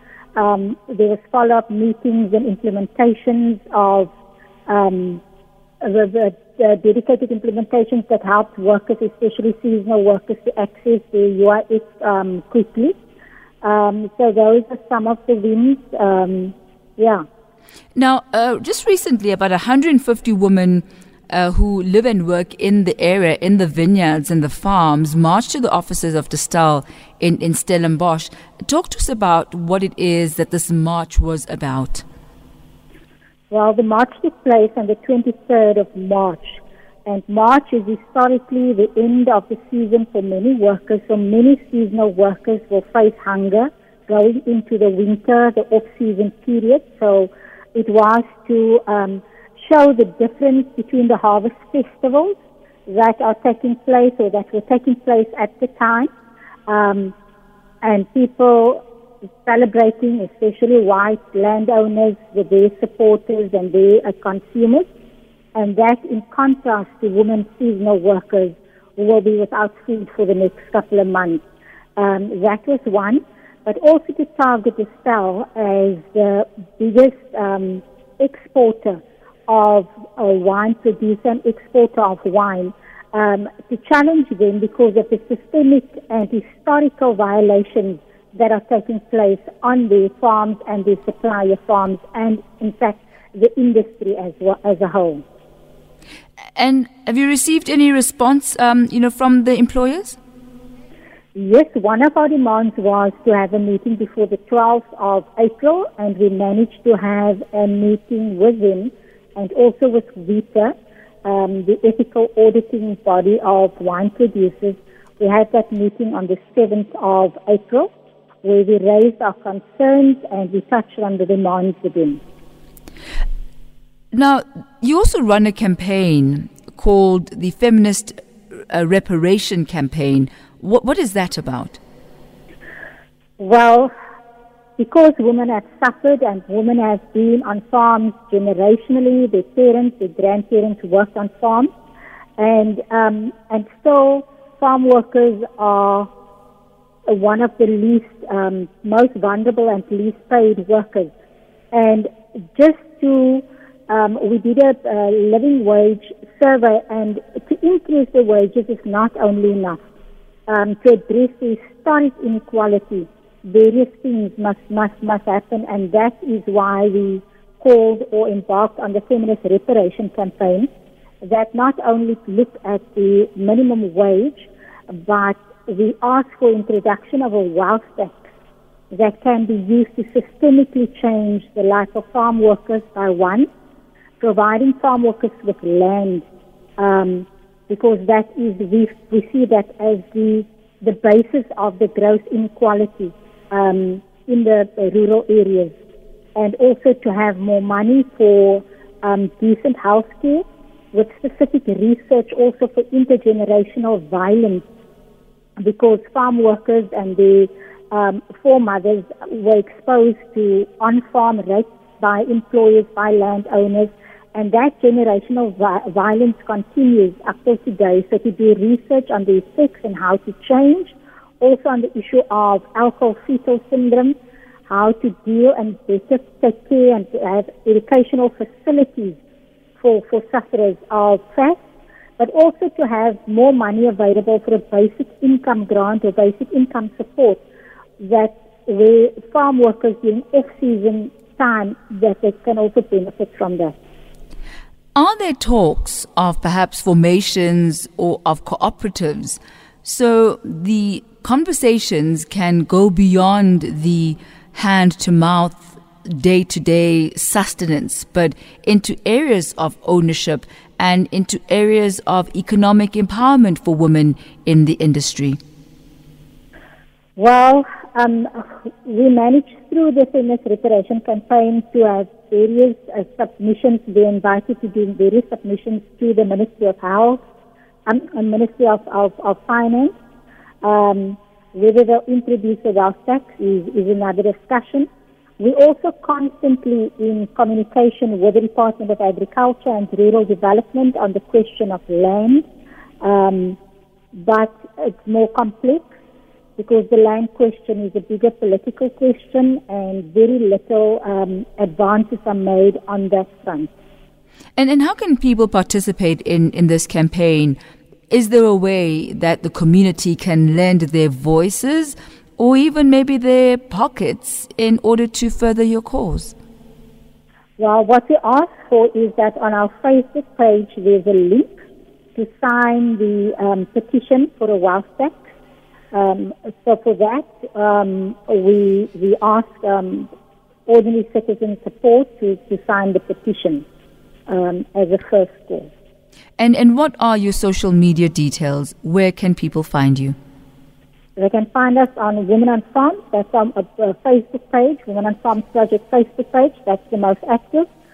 um, there was follow-up meetings and implementations of um, the, the, the dedicated implementations that helped workers, especially seasonal workers, to access the UIF um, quickly. Um, so those are some of the wins. Um, yeah. Now, uh, just recently, about 150 women uh, who live and work in the area, in the vineyards and the farms, marched to the offices of Distell in, in Stellenbosch. Talk to us about what it is that this march was about. Well, the march took place on the 23rd of March. And March is historically the end of the season for many workers. So many seasonal workers will face hunger going into the winter, the off-season period. So it was to um, show the difference between the harvest festivals that are taking place or that were taking place at the time, um, and people celebrating, especially white landowners with their supporters and their uh, consumers, and that in contrast to women seasonal workers who will be without food for the next couple of months. Um, that was one, but also to target Distell as the biggest um, exporter of a wine producer and exporter of wine um, to challenge them because of the systemic and historical violations that are taking place on their farms and their supplier farms and in fact the industry as well, as a whole. And have you received any response, um, you know, from the employers? Yes, one of our demands was to have a meeting before the 12th of April, and we managed to have a meeting with them and also with WIETA, um, the ethical auditing body of wine producers. We had that meeting on the 7th of April, where we raised our concerns and we touched on the demands within. Now, you also run a campaign called the Feminist uh, Reparation Campaign. What, what is that about? Well, because women have suffered and women have been on farms generationally, their parents, their grandparents worked on farms, and um, and so farm workers are one of the least, um, most vulnerable and least paid workers, and just to um, we did a uh, living wage survey, and to increase the wages is not only enough. Um, to address the historic inequality, various things must, must, must happen, and that is why we called or embarked on the feminist reparation campaign that not only looked at the minimum wage, but we asked for introduction of a wealth tax that can be used to systemically change the life of farm workers by one, providing farm workers with land, um, because that is we we see that as the the basis of the growth inequality um, in the, the, rural areas, and also to have more money for um, decent health care, with specific research also for intergenerational violence, because farm workers and their um, foremothers were exposed to on-farm rapes by employers, by landowners, and that generational vi- violence continues up to today. So to do research on the effects and how to change, also on the issue of alcohol fetal syndrome, how to deal and better take care and to have educational facilities for, for sufferers of FASD, but also to have more money available for a basic income grant or basic income support that where farm workers during off-season time that they can also benefit from that. Are there talks of perhaps formations or of cooperatives so the conversations can go beyond the hand to mouth, day to day sustenance, but into areas of ownership and into areas of economic empowerment for women in the industry? Well, um, we managed through the feminist reparation campaign to have various uh, submissions. We invited to do various submissions to the Ministry of Health um, and Ministry of, of, of Finance. Um, whether they'll introduce a wealth tax is, is another discussion. We're also constantly in communication with the Department of Agriculture and Rural Development on the question of land, um, but it's more complex because the land question is a bigger political question and very little um, advances are made on that front. And, and how can people participate in, in this campaign? Is there a way that the community can lend their voices or even maybe their pockets in order to further your cause? Well, what we ask for is that on our Facebook page there's a link to sign the um, petition for a wealth tax um, so for that, um, we we ask um, ordinary citizen support to, to sign the petition um, as a first step. And and what are your social media details? Where can people find you? They can find us on Women on Farms. That's on a, a Facebook page, Women on Farms Project Facebook page. That's the most active.